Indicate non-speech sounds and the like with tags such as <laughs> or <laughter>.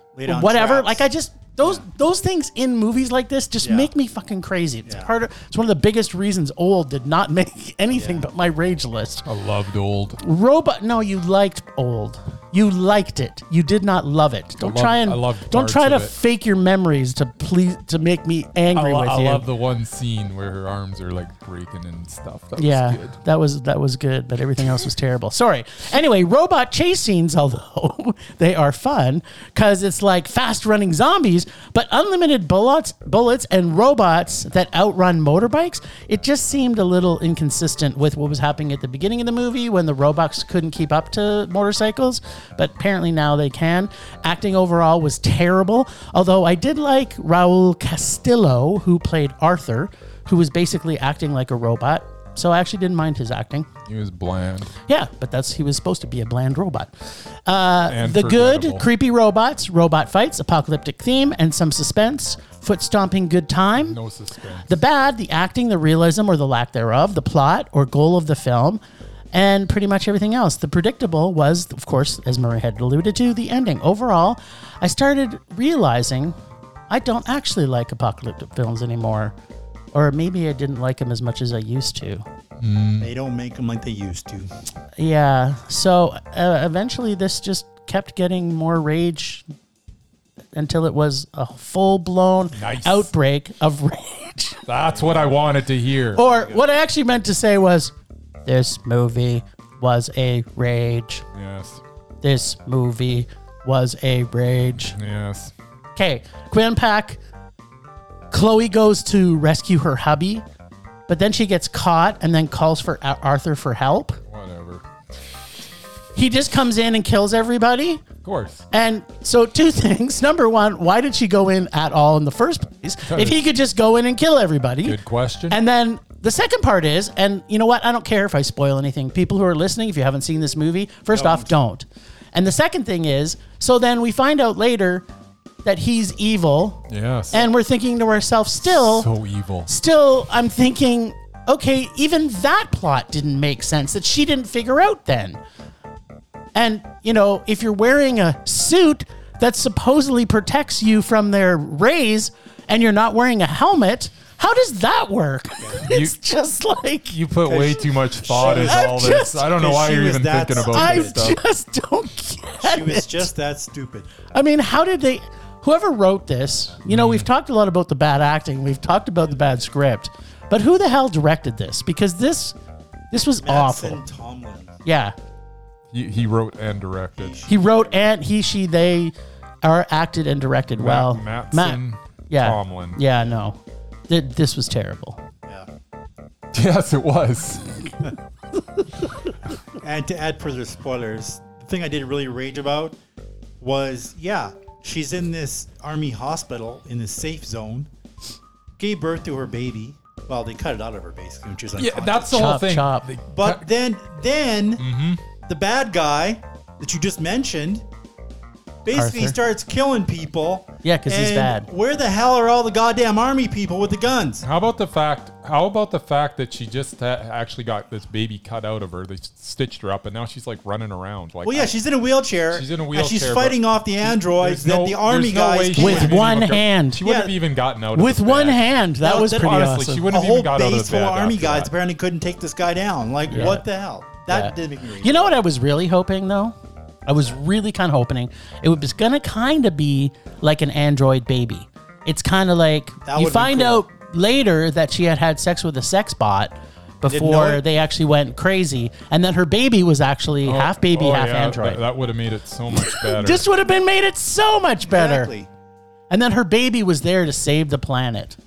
Lay down whatever? traps. Like I just those those things in movies like this just Yeah. make me fucking crazy. It's Yeah. part of it's one of the biggest reasons old did not <laughs> make anything but my rage list. I loved old. Robot No, you liked old. You liked it. You did not love it. Don't love- try and I loved don't parts try of to it. fake your memories to please to make me angry I, lo- with I you. love the one scene where her arms are like breaking and stuff. That yeah, was good. that was that was good, but everything else was terrible. Sorry. Anyway, robot chase scenes, although <laughs> they are fun, because it's like fast running zombies, but unlimited bullets, bullets and robots that outrun motorbikes. It just seemed a little inconsistent with what was happening at the beginning of the movie when the robots couldn't keep up to motorcycles, but apparently now they can. Acting overall was terrible, although I did like Raul Castillo, who played Arthur. Who was basically acting like a robot, so I actually didn't mind his acting. He was bland. Yeah, but that's he was supposed to be a bland robot. Uh, And the good, forgettable. creepy robots, robot fights, apocalyptic theme, and some suspense. Foot stomping, good time. No suspense. The bad, the acting, the realism or the lack thereof, the plot or goal of the film, and pretty much everything else. The predictable was, of course, as Murray had alluded to, the ending. Overall, I started realizing I don't actually like apocalyptic films anymore. Or maybe I didn't like them as much as I used to. They don't make them like they used to. Yeah. So uh, eventually, this just kept getting more rage until it was a full blown Nice. outbreak of <laughs> rage. That's what I wanted to hear. or what I actually meant to say was, this movie was a rage. Yes. This movie was a rage. Yes. Okay, Grand Pack. Chloe goes to rescue her hubby, but then she gets caught and then calls for Ar- Arthur for help. Whatever. He just comes in and kills everybody. Of course. And so, two <laughs> things. Number one, why did she go in at all in the first place? If he could just go in and kill everybody. Good question. And then the second part is, and you know what? I don't care if I spoil anything. People who are listening, if you haven't seen this movie, 1st off, don't. And the second thing is, so then we find out later that he's evil, yes. and we're thinking to ourselves, still, so evil. still, I'm thinking, okay, even that plot didn't make sense that she didn't figure out then. And, you know, if you're wearing a suit that supposedly protects you from their rays and you're not wearing a helmet, how does that work? <laughs> it's just like, You put way too much thought into I'm all just- this. I don't know Because why she you're was even that thinking about I this stuff. just don't get She was it. just that stupid. I mean, how did they? Whoever wrote this, you know, we've talked a lot about the bad acting, we've talked about the bad script, but who the hell directed this? Because this, this was awful. Madsen Tomlin. Yeah, He, he wrote and directed. he wrote and he, she, they, are acted and directed well. Matt- Ma- Mattson, yeah, Tomlin. Yeah, no, Th- this was terrible. Yeah. <laughs> Yes, it was. And to add further spoilers, the thing I did really rage about was yeah, she's in this army hospital in the safe zone, gave birth to her baby. Well, they cut it out of her basically when she was unconscious. Yeah, that's the whole Chop, thing. chop. They but cut- then then Mm-hmm. the bad guy that you just mentioned basically Arthur. starts killing people. Yeah, 'cause he's and bad. Where the hell are all the goddamn army people with the guns? how about the fact? How about the fact that she just ha- actually got this baby cut out of her? They stitched her up, and now she's like running around. Like, Well, yeah, she's in a wheelchair. She's in a And she's wheelchair, fighting but off the androids there's that no- the army there's no way guys she With wouldn't have one even got- hand. She wouldn't Yeah. have even gotten out. With of the one bed. hand, that No, was that- pretty honestly, awesome. she wouldn't a have even whole got out of the base full of bed army after guys that. apparently couldn't take this guy down. Like, what the hell? That Yeah. didn't make me. You know what I was really hoping though? I was really kind of hoping it was going to kind of be like an android baby. It's kind of like That you would've been find cool. out later that she had had sex with a sex bot know before it? they actually went crazy, and then her baby was actually Oh, half baby, oh, half yeah, android. That, that would have made it so <laughs> much better. This would have been made it so much better. exactly. And then her baby was there to save the planet.